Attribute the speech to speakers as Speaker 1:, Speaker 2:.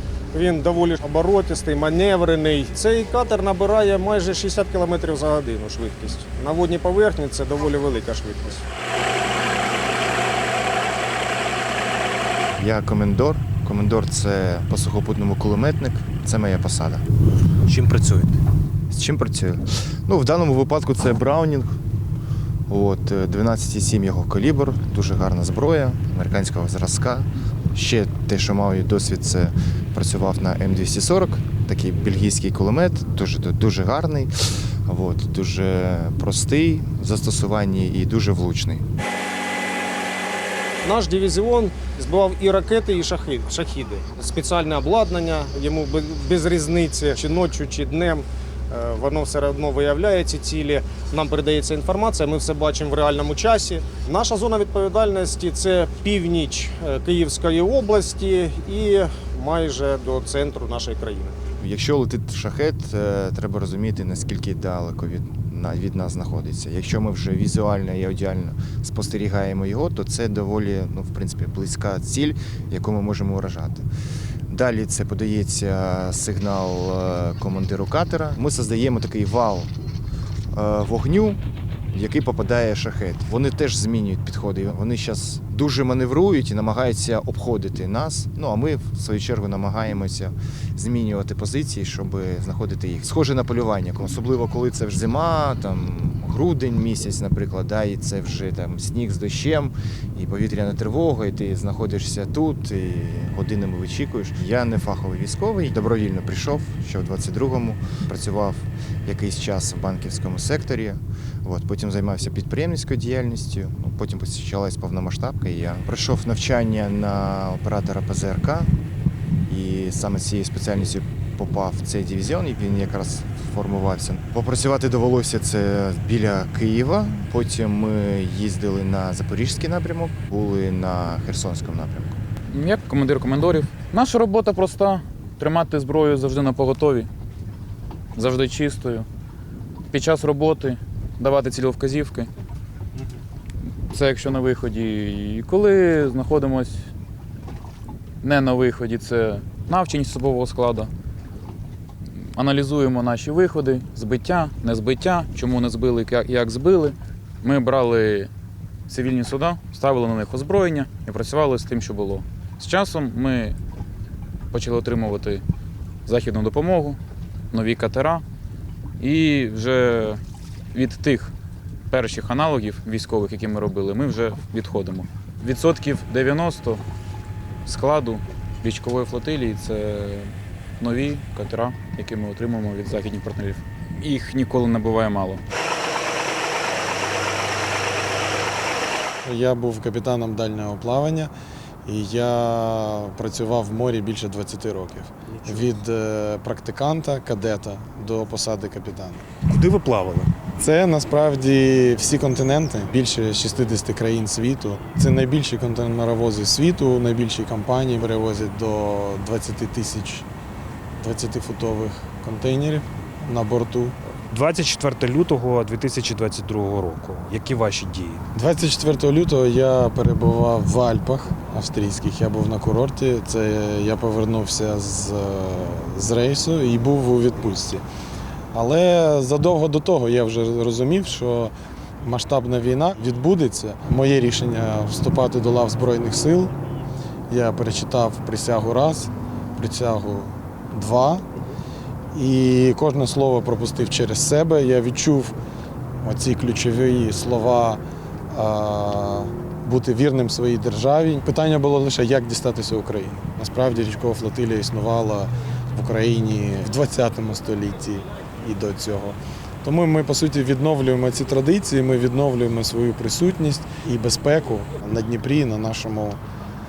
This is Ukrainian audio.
Speaker 1: Він доволі оборотистий, маневрений. Цей катер набирає майже 60 км за годину швидкість. На водній поверхні це доволі велика швидкість.
Speaker 2: Я комендор. Комендор це по сухопутному кулеметник. Це моя посада.
Speaker 3: Чим працюєте?
Speaker 2: З чим працюю? Ну, в даному випадку це Браунінг. От, е, 12,7 його калібр, дуже гарна зброя американського зразка. Ще те, що маю досвід, це працював на М240, такий бельгійський кулемет, дуже, дуже гарний, от, дуже простий в застосуванні і дуже влучний.
Speaker 1: Наш дивізіон збивав і ракети, і шахи- шахіди. Спеціальне обладнання, йому без різниці, чи ночі, чи днем. Е, Воно все одно виявляє ці цілі. Нам передається інформація, ми все бачимо в реальному часі. Наша зона відповідальності це північ е, Київської області і майже до центру нашої країни.
Speaker 2: Якщо летить шахет, е, треба розуміти, наскільки далеко від, від нас знаходиться. Якщо ми вже візуально і аудіально спостерігаємо його, то це доволі ну, в принципі, близька ціль, яку ми можемо вражати. Далі це подається сигнал е, командиру катера. Ми создаємо такий вал е, вогню, в який попадає шахет. Вони теж змінюють підходи. Вони зараз дуже маневрують і намагаються обходити нас. Ну а ми, в свою чергу, намагаємося змінювати позиції, щоб знаходити їх. Схоже на полювання, особливо коли це вже зима, там грудень місяць, наприклад, да, і це вже там сніг з дощем, і повітряна тривога, і ти знаходишся тут, і годинами вичікуєш. Я не фаховий військовий, добровільно прийшов ще в 22-му, працював якийсь час в банківському секторі. От, потім займався підприємницькою діяльністю. Ну, потім почалась повномасштабка. Я пройшов навчання на оператора ПЗРК. І саме цією спеціальністю попав в цей дивізіон, і він якраз формувався. Попрацювати довелося це біля Києва. Потім ми їздили на Запорізький напрямок, були на Херсонському напрямку.
Speaker 4: Я командир командорів. Наша робота проста: тримати зброю завжди на поготові, завжди чистою. Під час роботи давати цілевказівки. Це якщо на виході. І коли знаходимось не на виході, це навчення особового складу. Аналізуємо наші виходи, збиття, не збиття, чому не збили, як збили. Ми брали цивільні суда, ставили на них озброєння і працювали з тим, що було. З часом ми почали отримувати західну допомогу, нові катера, і вже від тих перших аналогів військових, які ми робили, ми вже відходимо. Відсотків 90 складу річкової флотилії це нові катера, які ми отримуємо від західних партнерів. Їх ніколи не буває мало.
Speaker 5: Я був капітаном дальнього плавання і я працював в морі більше 20 років. Від е, практиканта, кадета до посади капітана.
Speaker 3: Куди ви плавали?
Speaker 5: Це насправді всі континенти, більше 60 країн світу. Це найбільші контейнеровози світу, найбільші компанії перевозять до 20 тисяч 20-футових контейнерів на борту.
Speaker 3: 24 лютого 2022 року. Які ваші дії?
Speaker 5: 24 лютого я перебував в Альпах австрійських. Я був на курорті. Це я повернувся з, з рейсу і був у відпустці. Але задовго до того я вже розумів, що масштабна війна відбудеться. Моє рішення вступати до лав Збройних сил. Я перечитав присягу раз, присягу два. І кожне слово пропустив через себе. Я відчув оці ключові слова бути вірним своїй державі. Питання було лише, як дістатися України. Насправді річкова флотилія існувала в Україні в 20 столітті і до цього. Тому ми, по суті, відновлюємо ці традиції, ми відновлюємо свою присутність і безпеку на Дніпрі, на нашому